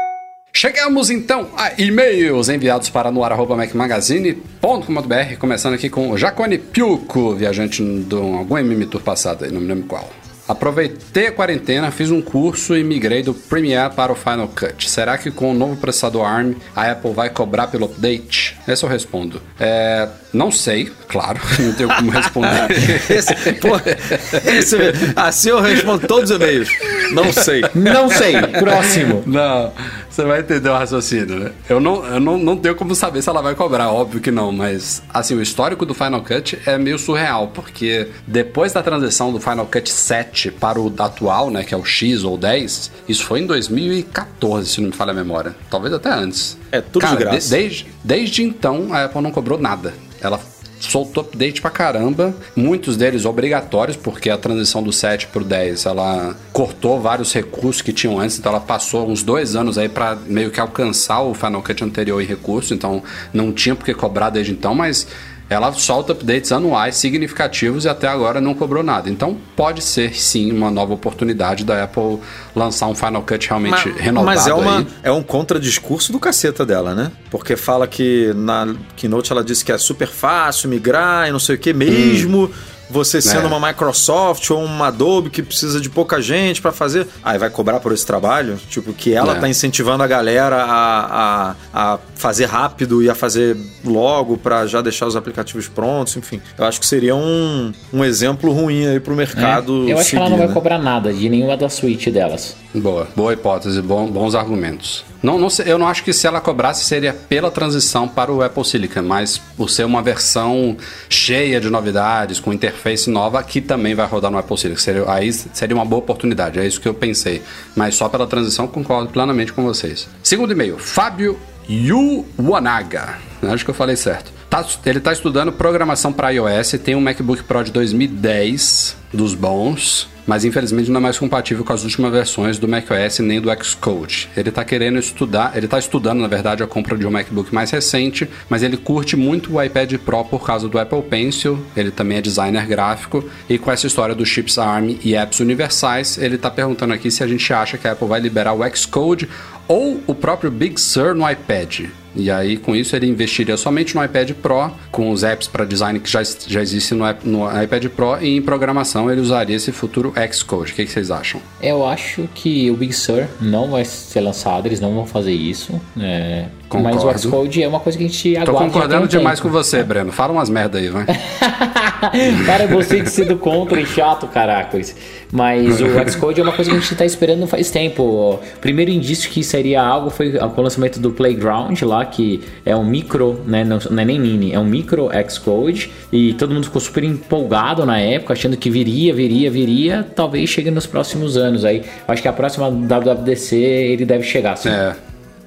Chegamos então a e-mails enviados para noar.macmagazine.com.br, começando aqui com o Jacone Piuco, viajante de algum MM Tour passado não me lembro qual. Aproveitei a quarentena, fiz um curso e migrei do Premiere para o Final Cut. Será que com o novo processador ARM a Apple vai cobrar pelo update? Essa eu respondo. É, não sei, claro, não tenho como responder. esse, pô, esse, assim eu respondo todos os e-mails. Não sei. Não sei. Próximo. Não. Você vai entender o raciocínio, né? Eu não, eu não, não tenho como saber se ela vai cobrar, óbvio que não, mas assim, o histórico do Final Cut é meio surreal, porque depois da transição do Final Cut 7 para o atual, né, que é o X ou 10, isso foi em 2014, se não me falha a memória. Talvez até antes. É tudo Cara, de graça. De, desde, desde então, a Apple não cobrou nada. Ela soltou update pra caramba, muitos deles obrigatórios, porque a transição do 7 pro 10 ela cortou vários recursos que tinham antes, então ela passou uns dois anos aí para meio que alcançar o Final Cut anterior em recurso, então não tinha por que cobrar desde então, mas ela solta updates anuais significativos e até agora não cobrou nada. Então pode ser sim uma nova oportunidade da Apple lançar um Final Cut realmente mas, renovado. Mas é, uma, aí. é um contradiscurso do caceta dela, né? Porque fala que na Keynote ela disse que é super fácil migrar e não sei o que, mesmo. Hum você sendo é. uma Microsoft ou uma Adobe que precisa de pouca gente para fazer, aí vai cobrar por esse trabalho? Tipo, que ela é. tá incentivando a galera a, a, a fazer rápido e a fazer logo para já deixar os aplicativos prontos, enfim. Eu acho que seria um, um exemplo ruim aí pro mercado. É. Eu acho seguir, que ela não vai né? cobrar nada de nenhuma da suíte delas. Boa, boa hipótese, bom, bons argumentos. Não, não, eu não acho que se ela cobrasse seria pela transição para o Apple Silicon, mas por ser uma versão cheia de novidades, com interface nova, que também vai rodar no Apple Silicon. Seria, aí seria uma boa oportunidade, é isso que eu pensei. Mas só pela transição concordo plenamente com vocês. Segundo e-mail, Fábio Yuwanaga. Acho que eu falei certo. Tá, ele está estudando programação para iOS, tem um MacBook Pro de 2010, dos bons, mas infelizmente não é mais compatível com as últimas versões do macOS nem do Xcode. Ele está querendo estudar, ele está estudando, na verdade, a compra de um MacBook mais recente, mas ele curte muito o iPad Pro por causa do Apple Pencil, ele também é designer gráfico, e com essa história dos chips ARM e apps universais, ele está perguntando aqui se a gente acha que a Apple vai liberar o Xcode ou o próprio Big Sur no iPad. E aí, com isso, ele investiria somente no iPad Pro, com os apps para design que já, já existem no, no, iPad Pro, e em programação ele usaria esse futuro Xcode. O que, que, vocês acham? Eu acho que o Big Sur não vai ser lançado, eles não vão fazer isso. É... Mas o Xcode é uma coisa que a gente aguarda. Tô concordando demais tempo. com você, Breno. Fala umas merda aí, vai. Cara, você de ser do contra e chato, caracas. Mas o Xcode é uma coisa que a gente tá esperando faz tempo. O primeiro indício que seria algo foi o lançamento do Playground lá, que é um micro, né? Não, não é nem mini, é um micro Xcode. E todo mundo ficou super empolgado na época, achando que viria, viria, viria. Talvez chegue nos próximos anos. Aí acho que a próxima WWDC ele deve chegar. Assim. É.